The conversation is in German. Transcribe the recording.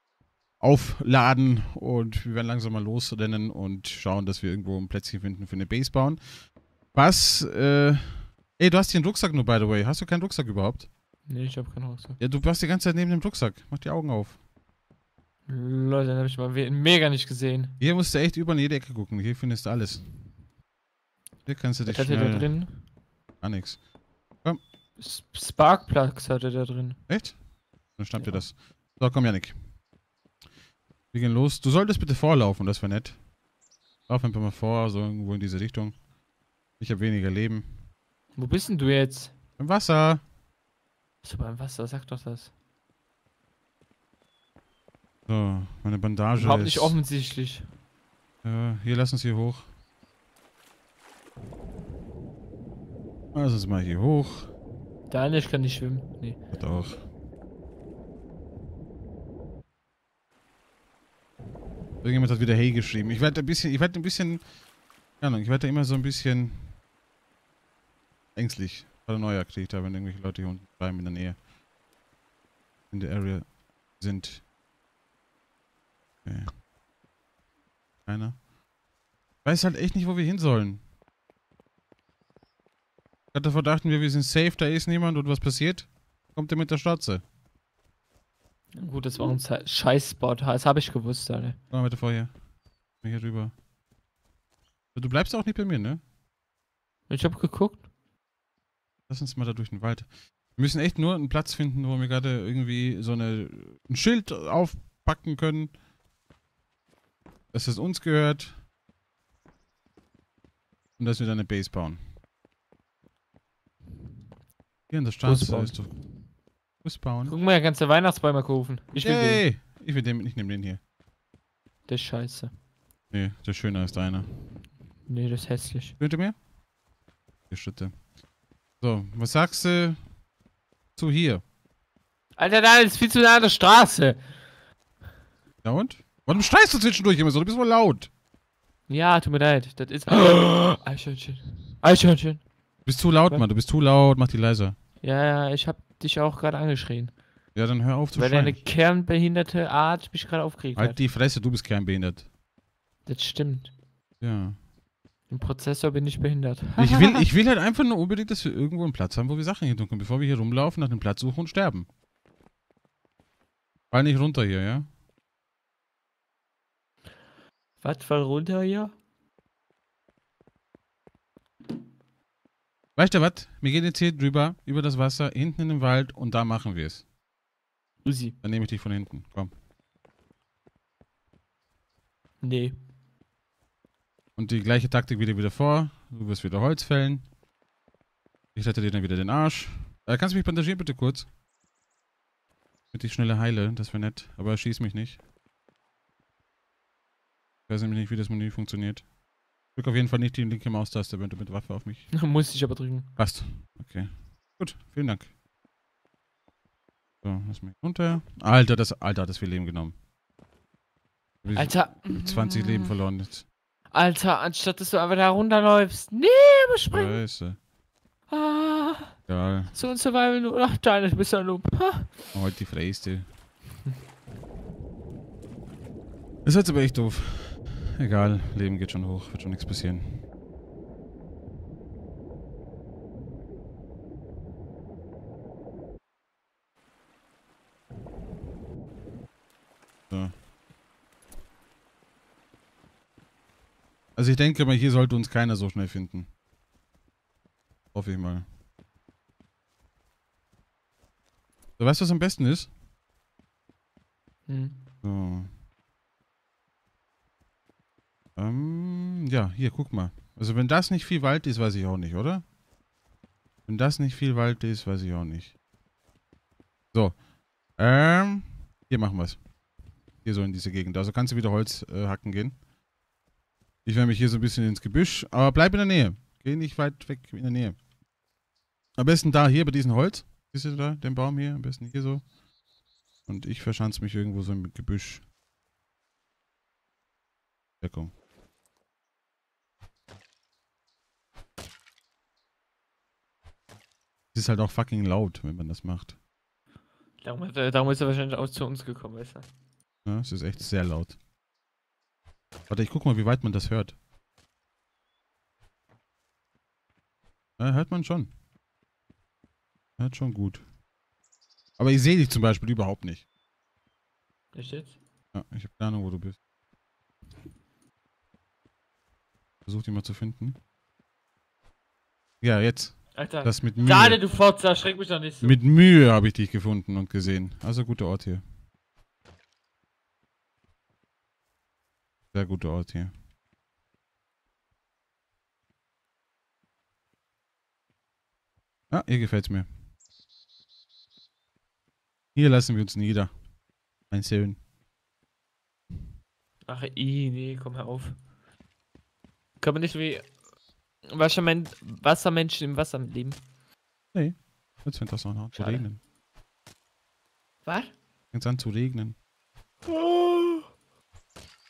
aufladen und wir werden langsam mal losrennen und schauen, dass wir irgendwo ein Plätzchen finden für eine Base bauen. Was, äh, ey, du hast hier einen Rucksack nur, by the way. Hast du keinen Rucksack überhaupt? Nee, ich hab keinen Rucksack. Ja, du warst die ganze Zeit neben dem Rucksack. Mach die Augen auf. Leute, dann hab ich mal mega nicht gesehen. Hier musst du echt überall in jede Ecke gucken. Hier findest du alles. Hier kannst du dich Was hat der da schnell... drin? Gar nichts. S- Sparkplugs hatte da drin. Echt? Dann schnapp dir Ja. das. So, komm, Janik. Wir gehen los. Du solltest bitte vorlaufen, das wäre nett. Lauf einfach mal vor, so irgendwo in diese Richtung. Ich habe weniger Leben. Wo bist denn du jetzt? Im Wasser. So beim Wasser, sag doch das. So, meine Bandage Überhaupt ist... nicht offensichtlich. Ja, hier, lass uns hier hoch. Lass uns mal hier hoch. Da ich kann nicht schwimmen. Nee. Auch. Irgendjemand hat wieder Hey geschrieben. Ich werde ein bisschen, ich werde ein bisschen, keine Ahnung, ich werde immer so ein bisschen ängstlich, Paranoia kriegt, wenn irgendwelche Leute hier unten bleiben in der Nähe. In der Area sind. Okay. Keiner. Ich weiß halt echt nicht, wo wir hin sollen. Davor dachten wir, wir sind safe, da ist niemand und was passiert? Kommt der mit der Stotze. Gut, das war ein Scheiß-Spot. Das habe ich gewusst, Alter. Komm bitte vorher. Mal hier rüber. Du bleibst auch nicht bei mir, ne? Ich hab geguckt. Lass uns mal da durch den Wald. Wir müssen echt nur einen Platz finden, wo wir gerade irgendwie so eine, ein Schild aufpacken können. Dass es uns gehört. Und dass wir dann eine Base bauen. Hier in der Straße bauen? ist doch. Bus bauen. Guck mal, der ganze Weihnachtsbäume kaufen. Ich will den. Yay! Ich will den, ich nehme den hier. Der ist scheiße. Nee, der ist schöner als deiner. Nee, das ist hässlich. Hört ihr mir? Die Schritte. So, was sagst du zu hier? Alter, da ist viel zu nah an der Straße. Ja und? Warum schreist du zwischendurch immer so? Du bist wohl laut. Ja, tut mir leid. Das ist. Eichhörnchen. Eichhörnchen. Du bist zu laut? Mann. Du bist zu laut. Mach die leiser. Ja, ja, ich hab dich auch gerade angeschrien. Ja, dann hör auf zu Weil deine kernbehinderte Art mich gerade aufgeregt Halt hat. die Fresse, du bist kernbehindert. Das stimmt. Ja. Im Prozessor bin ich behindert. Ich will, ich will halt einfach nur unbedingt, dass wir irgendwo einen Platz haben, wo wir Sachen hin tun können, bevor wir hier rumlaufen, nach einem Platz suchen und sterben. Fall nicht runter hier, ja? Was, fall runter hier? Weißt du was? Wir gehen jetzt hier drüber, über das Wasser, hinten in den Wald und da machen wir es. Usi. Dann nehme ich dich von hinten. Komm. Nee. Und die gleiche Taktik wieder wieder vor. Du wirst wieder Holz fällen. Ich rette dir dann wieder den Arsch. Äh, kannst du mich bandagieren bitte kurz? Damit ich schneller heile, das wäre nett. Aber schieß mich nicht. Ich weiß nämlich nicht, wie das Menü funktioniert. Drück auf jeden Fall nicht die linke Maustaste, wenn du mit Waffe auf mich. Muss ich aber drücken. Passt. Okay. Gut, vielen Dank. So, lass mich runter. Alter, das, Alter, hat das viel Leben genommen. Ich hab Alter. 20 Leben verloren jetzt. Alter, anstatt dass du einfach da runterläufst. Nee, überspringen. Scheiße. Ah, Egal. so ein Survival nur. Ach, deine, du bist ein. Ha. Heute die Freiste. Das ist jetzt aber echt doof. Egal, Leben geht schon hoch, wird schon nichts passieren. So. Also ich denke mal, hier sollte uns keiner so schnell finden. Hoffe ich mal. So, weißt du, was am besten ist? Hm. So. Ähm, ja, hier, guck mal. Also wenn das nicht viel Wald ist, weiß ich auch nicht, oder? Wenn das nicht viel Wald ist, weiß ich auch nicht. So. Ähm, hier machen wir's. Hier so in diese Gegend. Also kannst du wieder Holz äh, hacken gehen. Ich werde mich hier so ein bisschen ins Gebüsch, aber bleib in der Nähe. Geh nicht weit weg in der Nähe. Am besten da, hier bei diesem Holz. Siehst du da, den Baum hier? Am besten hier so. Und ich verschanze mich irgendwo so im Gebüsch. Deckung. Es ist halt auch fucking laut, wenn man das macht. Darum, darum ist er wahrscheinlich auch zu uns gekommen, weißt du? Ja, es ist echt sehr laut. Warte, ich guck mal, wie weit man das hört. Ja, hört man schon. Hört schon gut. Aber ich sehe dich zum Beispiel überhaupt nicht. Echt jetzt? Ja, ich habe keine Ahnung, wo du bist. Versuch dich mal zu finden. Ja, jetzt. Alter. Das mit Mühe. Daniel, du Fotze, erschreck mich doch nicht so. Mit Mühe habe ich dich gefunden und gesehen. Also guter Ort hier. Sehr guter Ort hier. Ah, hier gefällt's mir. Hier lassen wir uns nieder. Mein Sohn. Ach, i, nee, komm hör auf. Kann man nicht wie Wassermen Wassermenschen im Wasser leben? Jetzt fängt das noch an zu Schade. regnen. Was? Fängt an zu regnen. Oh.